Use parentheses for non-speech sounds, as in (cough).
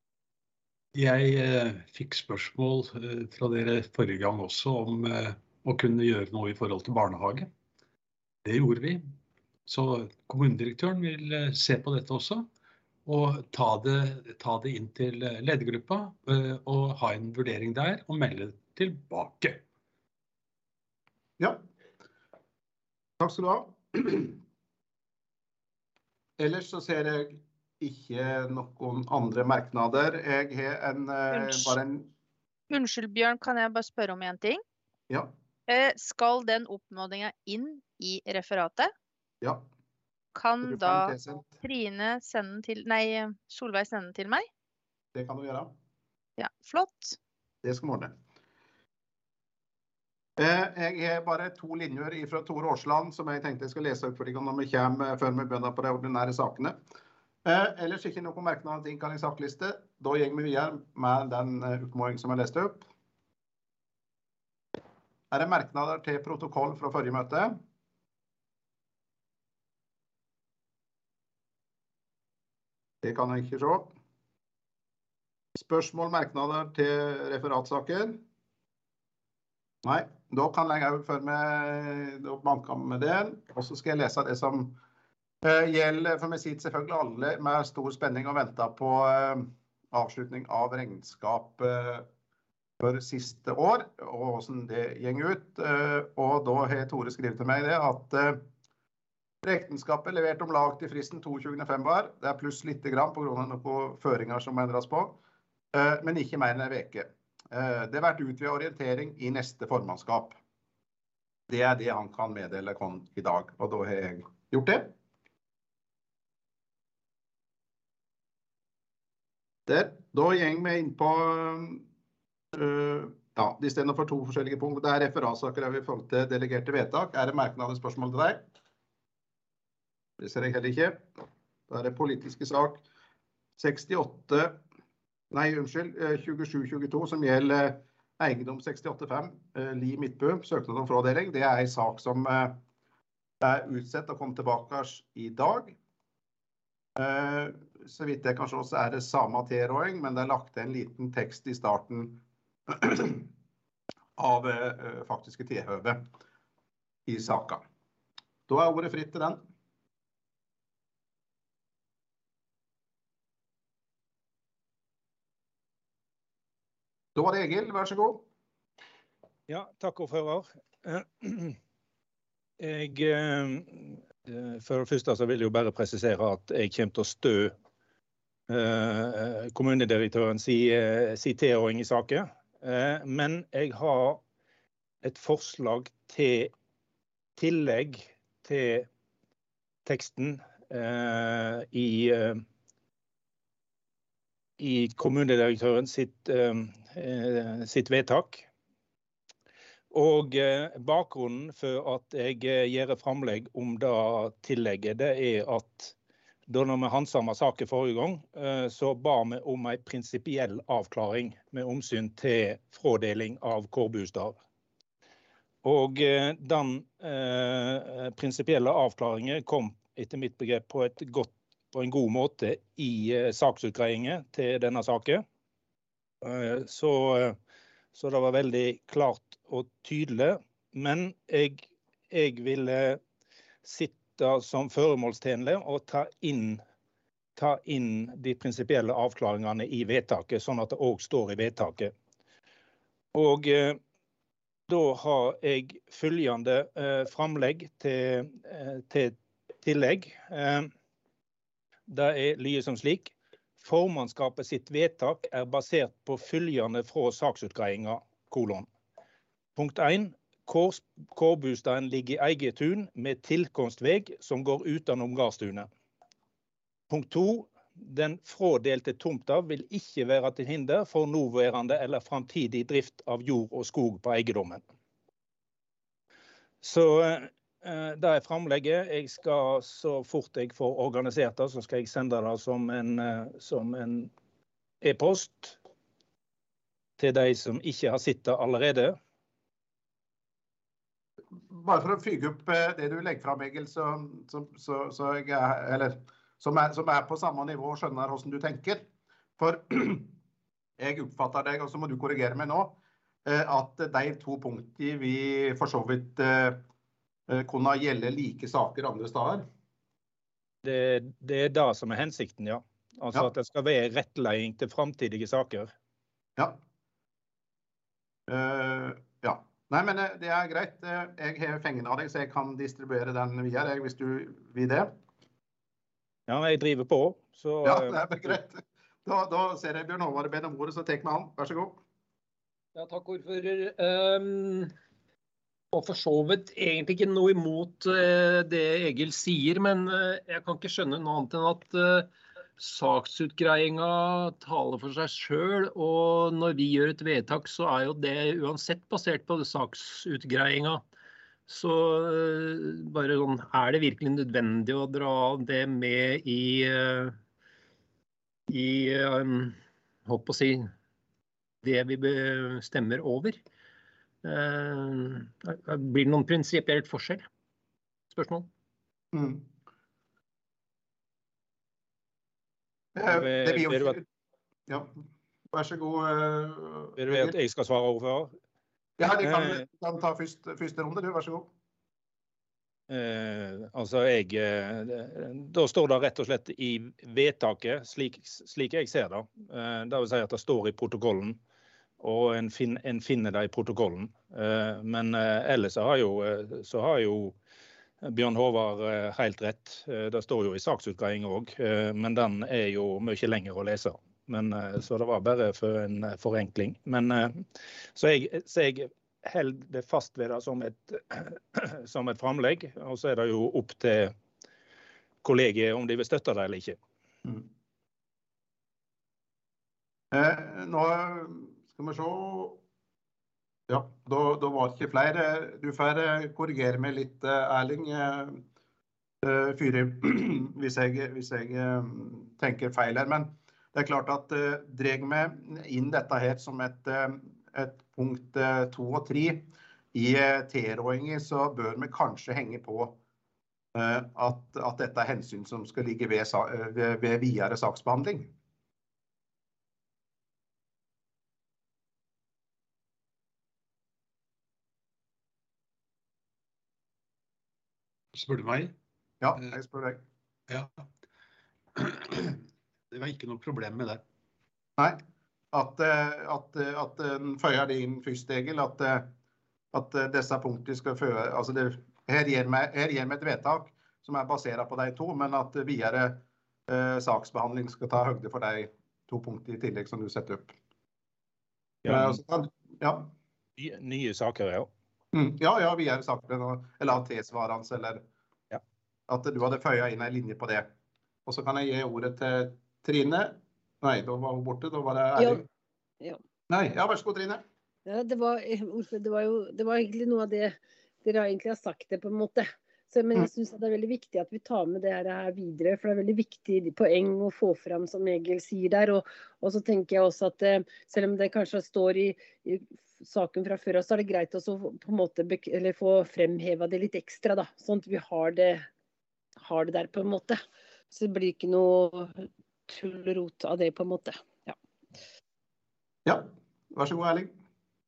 Jeg eh, fikk spørsmål eh, fra dere forrige gang også om å kunne gjøre noe i forhold til barnehage. Det gjorde vi. Så kommunedirektøren vil se på dette også. Og ta det, ta det inn til eh, ledergruppa eh, og ha en vurdering der og melde tilbake. Ja. Takk skal du ha. Ellers så ser jeg ikke noen andre merknader. Jeg har en, eh, Unnskyld. bare en Unnskyld, Bjørn, kan jeg bare spørre om en ting? Ja. Eh, skal den oppmålinga inn i referatet? ja. Kan da? Trine sende den til Nei, Solveig sende den til meg? Det kan du gjøre. Ja, flott. Det skal vi ordne. Eh, Jeg har bare to linjer fra Tore Aasland som jeg tenkte jeg skal lese opp for dere når vi kommer før vi begynner på de ordinære sakene. Eh, ellers ikke noen merknader til innkallingssaksliste. Da går vi videre med den eh, oppmålingen som jeg leste opp. Er det merknader til protokoll fra forrige møte? Det kan jeg ikke se. Spørsmål, merknader til referatsaker? Nei. Da kan jeg òg før med da banker med det. Og så skal jeg lese det som uh, gjelder For vi sitter selvfølgelig alle med stor spenning og venter på uh, avslutning av regnskapet uh, for siste år, og hvordan det går ut. Eh, og da har Tore skrevet til meg det at regnskapet er levert om lag til fristen 22.2. Det er pluss lite grann pga. noen føringer som må endres på, eh, men ikke mer enn en uke. Eh, Det blir utvidet orientering i neste formannskap. Det er det han kan meddele oss i dag, og da har jeg gjort det. Der. Da går vi inn på uh, ja, de stedene for to forskjellige punkter. Det er referatsaker i forhold til delegerte vedtak. Er det merknader spørsmål til deg? Det ser jeg heller ikke. Da er det politiske sak 68 Nei, unnskyld. 2722 som gjelder eiendom 68.5 Li Midtbø, søknad om fradeling. Det er en sak som er utsatt og kommer tilbake i dag. Så vidt jeg kan se så er det samme tilråding, men det er lagt en liten tekst i starten (clears throat) av faktiske tilhøve i saka. Da er ordet fritt til den. Da var det Egil, vær så god. Ja, takk ordfører. (clears throat) Jeg, for det første så vil jeg jo bare presisere at jeg kommer til å stø kommunedirektøren si tilråding i saken. Men jeg har et forslag til tillegg til teksten i i kommunedirektøren sitt sitt vedtak. Og bakgrunnen for at jeg gjør framlegg om det tillegget, det er at da når vi handsama saken forrige gang, så ba vi om en prinsipiell avklaring med omsyn til fradeling av kårbostad. Og den prinsipielle avklaringen kom etter mitt begrep på et godt, på en god måte i saksutgreiingen til denne saken. Så, så det var veldig klart og tydelig. Men jeg, jeg ville sitte som føremålstjenlig og ta inn, ta inn de prinsipielle avklaringene i vedtaket, sånn at det også står i vedtaket. Og da har jeg følgende framlegg til, til tillegg. Det er lyder som slik. Formannskapet sitt vedtak er basert på følgende fra saksutgreiinga, kolon. Punkt 1. Kårbostaden ligger i eget tun med tilkomstvei som går utenom gardstunet. Punkt 2. Den fradelte tomta vil ikke være til hinder for nåværende eller framtidig drift av jord og skog på eiendommen. Så det er framlegget. Jeg skal så fort jeg får organisert det, så skal jeg sende det som en, e-post e-post til de som ikke har sett det allerede. Bare for å fyge opp det du legger fram, Egil, så, så, så, så jeg er, eller, som er, som er på samme nivå og skjønner hvordan du tenker. For (clears throat) jeg oppfatter deg, og så må du korrigere meg nå, at de to punktene vi for så vidt kunne gjelde like saker andre steder? Det, det er det som er hensikten, ja. Altså ja. at det skal være rettledning til framtidige saker. Ja. Uh, ja. Nei, men det er greit. Jeg har fengende av deg, så jeg kan distribuere den videre hvis du vil det. Ja, jeg driver på, så Ja, det er greit. Da, da ser jeg Bjørn Håvard ber om ordet, så tek vi han. Vær så god. Ja, takk, ordfører. Um, og for så vidt egentlig ikke noe imot det Egil sier, men jeg kan ikke skjønne noe annet enn at saksutgreiinga taler for seg sjøl. Og når vi gjør et vedtak, så er jo det uansett basert på saksutgreiinga. Så bare sånn, er det virkelig nødvendig å dra det med i i holdt på å si det vi stemmer over? Blir det noen prinsipielt forskjell? Spørsmål? Mm. Det blir jo Ja, vær så god. Vil du at jeg skal svare ordfører? Ja, du kan, kan ta første, første runde, du. Vær så god. Eh, altså jeg Da står det rett og slett i vedtaket, slik, slik jeg ser det. Eh, det vil si at det står i protokollen og en, fin, en finner det i protokollen. Men ellers har jo, så har jo Bjørn Håvard helt rett. Det står jo i saksutgreiinga òg, men den er jo mye lenger å lese. Men, så det var bare for en forenkling. Men, så jeg, jeg holder det fast ved det som et, (clears throat) som et framlegg. Og så er det jo opp til kollegiet om de vil støtte det eller ikke. Mm. Eh, nå skal vi se Ja, da, da var det ikke flere. Du får eh, korrigere meg litt, eh, Erling. Fyre, Fyri, (clears throat) hvis jeg, hvis jeg tenker feil her. Men det er klart at drar vi inn dette her som et, et punkt to og tre i tilrådinger, så bør vi kanskje henge på at, at, dette er hensyn som skal ligge ved, ved videre saksbehandling. Spør du meg? Ja, jeg spør deg. Ja. (clears throat) Det var ikke noe problem med det. Nei. At, at, at en føyer det inn først, Egil, at, at disse punktene skal føre altså det, her, gir vi, her gir vi et vedtak som er basert på de to, men at videre eh, saksbehandling skal ta høyde for de to punktene i tillegg som du setter opp. Ja. Kan, ja. Nye, nye saker, ja. Mm, ja, ja, videre saker eller tilsvarende, eller ja. at du hadde føya inn en linje på det. Og så kan jeg gi ordet til Trine. Nei, da var hun borte. Da var det Erling. Ja. Nei, ja, vær så god, Trine. Ja, det var, det var jo det var egentlig noe av det dere egentlig har sagt det, på en måte. Men jeg syns det er veldig viktig at vi tar med det her videre. For det er veldig viktig poeng å få fram, som Egil sier der. Og, og så tenker jeg også at eh, selv om det kanskje står i, i saken fra før, så er det greit å få fremheva det litt ekstra. da, Sånn at vi har det, har det der, på en måte. Så det blir ikke noe tull og rot av det, på en måte. Ja. ja. Vær så god, Erling.